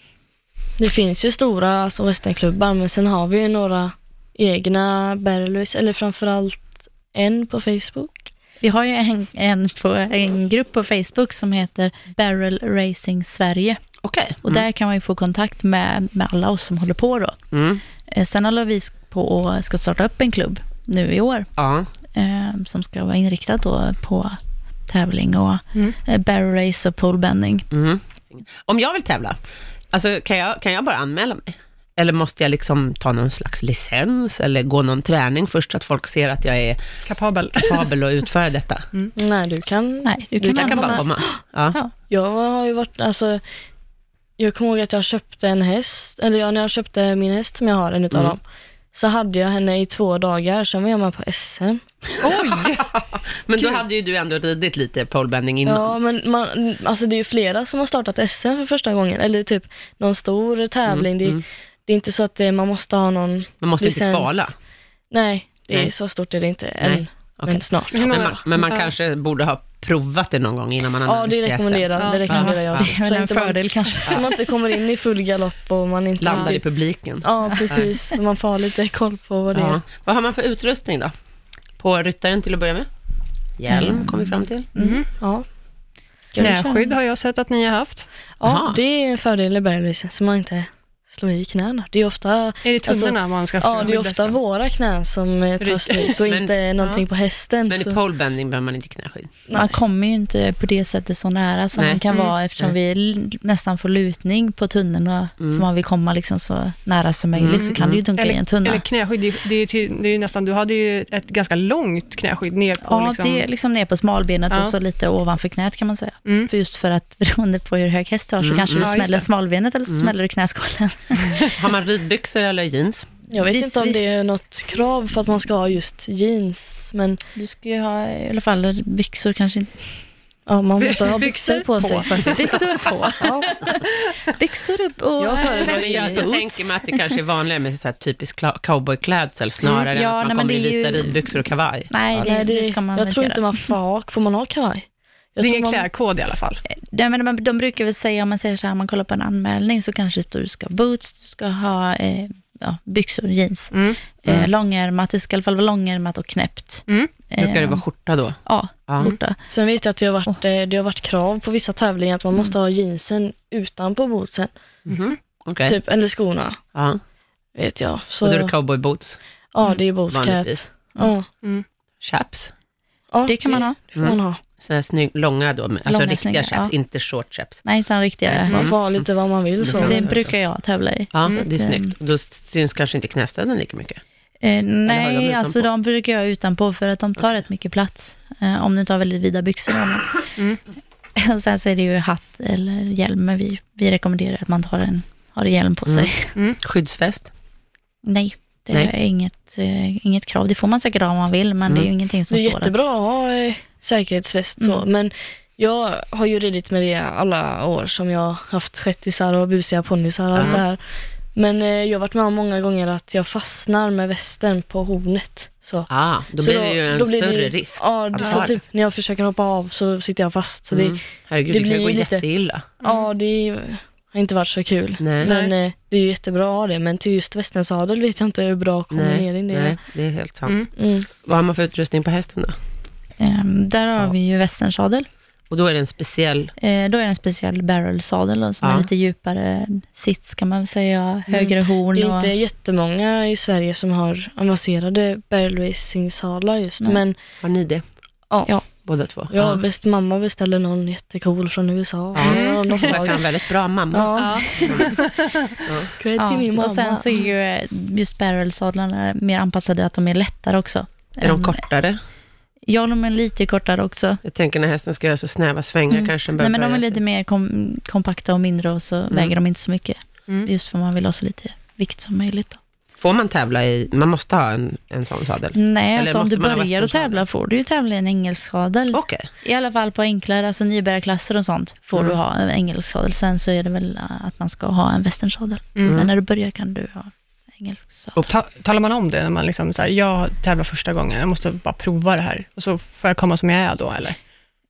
det finns ju stora alltså, westernklubbar, men sen har vi ju några egna Berlus, eller framförallt en på Facebook. Vi har ju en, en, på, en grupp på Facebook som heter Barrel Racing Sverige. Okej. Och där kan man ju få kontakt med, med alla oss som håller på då. Mm. Eh, Sen håller vi på och ska starta upp en klubb nu i år Ja. eh, som ska vara inriktad då på tävling och Mm. eh, barrel race och poolbending. Mm. Om jag vill tävla, alltså, kan, jag, kan jag bara anmäla mig? Eller måste jag liksom ta någon slags licens eller gå någon träning först så att folk ser att jag är Kapabel. kapabel att utföra detta? Mm. Mm. Nej, du kan. Nej, du kan, Du kan, kan bara använda- komma. Ja. Jag har ju varit, alltså, jag kommer ihåg att jag köpte en häst, eller ja, när jag köpte min häst som jag har, en utav Mm. dem, så hade jag henne i två dagar, sen var jag med på SM. Oj! Men då hade ju du ändå ridit lite polebending innan. Ja, men man, alltså det är ju flera som har startat SM för första gången, eller typ någon stor tävling. det, det är inte så att det, man måste ha någon Mm, Man måste inte licens. kvala. Nej, det är Nej. så stort är det inte än, Nej, okej. men snart. Hur Men många- man, men man Ja. kanske borde ha provat det någon gång innan man Ja, använder det sig till SM. rekommenderar, Ja. det rekommenderar Ja. jag. Det är väl Så en inte man- fördel kanske. Så man inte kommer in i full galopp och man inte... Landar i riktigt- publiken. Ja, precis. Man får ha lite koll på vad det är. Ja. Vad har man för utrustning då? Mm. På ryttaren till att börja med? Hjälm kom vi fram till. Ja. Ja, det känner Knäskydd jag. har jag sett att ni har haft. Aha. Ja, det är en fördel i bergracing, så man inte slår i knäna. Det är ofta, Är det tunnorna man ska Alltså, ja, det är skyddas ofta från? våra knän som eh, Ryker. tar stryk och Men- inte någonting på hästen. Men i så- polebending behöver man inte knäskydd. Man kommer ju inte på det sättet så nära som Nej. man kan Mm. vara eftersom vi l- nästan får lutning på tunnorna. För man vill komma liksom så nära som möjligt Mm. så kan du ju dunka i en tunna. Mm. Eller knäskydd, det är, det, är ty, det är ju nästan, du hade ju ett ganska långt knäskydd ner på ja, liksom... det är liksom ner på smalbenet Ja. och så lite ovanför knät kan man säga. Mm. För just för att beroende på hur hög häst du har så kanske du Ja, just smäller det. Mm. smalbenet eller så smäller du knäskålen. Har man ridbyxor eller jeans? Jag vet Visst, inte om vi- det är något krav på att man ska ha just jeans, men Du ska ju ha i alla fall byxor kanske inte. ja, man måste ha Byxor byxor på sig. på. faktiskt. Byxor på. Ja. byxor upp och eh, Jag föredrar väska det. Jag på. tänker mig att det kanske är vanligare med så här typisk cla- cowboyklädsel snarare Mm, ja, än att nej, man men kommer i det är vita ju- ridbyxor och kavaj. Nej, Ja, det, det ska man jag väl tror göra. inte man får ha, får man ha kavaj? Jag Det är tror ingen man- klädkod i alla fall. Nej, men de, de brukar väl säga, om man säger så här, om man kollar på en anmälning, så kanske det står du ska ha boots, du ska ha eh, ja, byxor, jeans, Mm. eh, långärmat, det ska i alla fall vara långärmat och knäppt. Mm. Brukar det vara skjorta då? Ja, Mm. Ja. skjorta. Sen vet jag att det har varit, eh, det har varit krav på vissa tävlingar att man måste ha jeansen utanpå bootsen, Okej. typ, eller skorna. Ja. Vet jag. Så, Och då är det cowboyboots, ja, det är bootcat. vanligtvis. Ja. Chaps. Ja, Det kan man ha. Det får man ha. Såna här snygg, långa då, med, alltså Långa, riktiga snygga, chaps, ja. inte short chaps. Nej, utan riktiga. Man får ha lite vad man vill. Så. Mm. Det brukar jag tävla i. Ja, Mm. det är snyggt. Och Då syns kanske inte knästöden lika mycket. Eh, har de nej, utanpå? alltså de brukar jag ha utanpå för att de tar rätt mycket plats. Eh, om du inte har väldigt vida byxor. Mm. Mm. Och sen så är det ju hatt eller hjälm, men vi, vi rekommenderar att man tar en, har en hjälm på sig. Skyddsväst. Nej, det Nej. är inget, eh, inget krav. Det får man säkert ha om man vill, men det är ju ingenting som Mm. Det är står jättebra att... att ha eh, säkerhetsväst så, Mm. men jag har ju ridit med det alla år som jag haft shettisar och busiga ponnysar och allt det här. Men eh, jag har varit med om många gånger att jag fastnar med västen på hornet. Så. Ah, då så blir det ju en då blir det större ju- risk. Ja, att det, du så har typ när jag försöker hoppa av så sitter jag fast. Så det, Mm. Herregud, det det, kan ju blir gå lite- jätteilla. Ja, det är- har inte varit så kul. Nej. Men eh, det är ju jättebra att ha det, men till just västensadel vet jag inte hur bra kombinering det är. nej, det är helt sant. Mm. Mm. Vad har man för utrustning på hästen då? Ehm, där har Så. vi ju västernsadel. Och då är det en speciell... Eh, då är det en speciell barrelsadel då, som Ja. är lite djupare sits kan man väl säga, högre horn. Mm. Det är och, inte jättemånga i Sverige som har avancerade barrel racing sadlar just, Nej. men Har ni det? Ja. Ja. Båda två? jag och bäst mamma beställde någon jättecool från USA. Ja. Mm. Av något Det verkar slag. en väldigt bra mamma. Ja, cred till min ja. mamma. och sen så är ju eh, just barrelsadlarna mer anpassade att de är lättare också. Är de Ehm, kortare? Ja, de är lite kortare också. Jag tänker när hästen ska göra så snäva svängar Mm. kanske den Nej, behöver men de är böja lite sig. mer kom, kompakta och mindre och så väger de inte så mycket. Mm. Just för man vill ha så lite vikt som möjligt. Då. Får man tävla i... Man måste ha en, en sån sadel? Nej, Eller alltså om måste du man ha börjar att västernsadel? tävla får du ju tävla i en engelsk sadel. Okej. I alla fall på enklare, alltså nybörjarklasser och sånt, får Mm. du ha en engelsk sadel. Sen så är det väl eh, att man ska ha en västernsadel. Mm. Men när du börjar kan du ha engelsk sadel. Ta, talar man om det när man liksom så här, jag tävlar första gången, jag måste bara prova det här, och så får jag komma som jag är då, eller?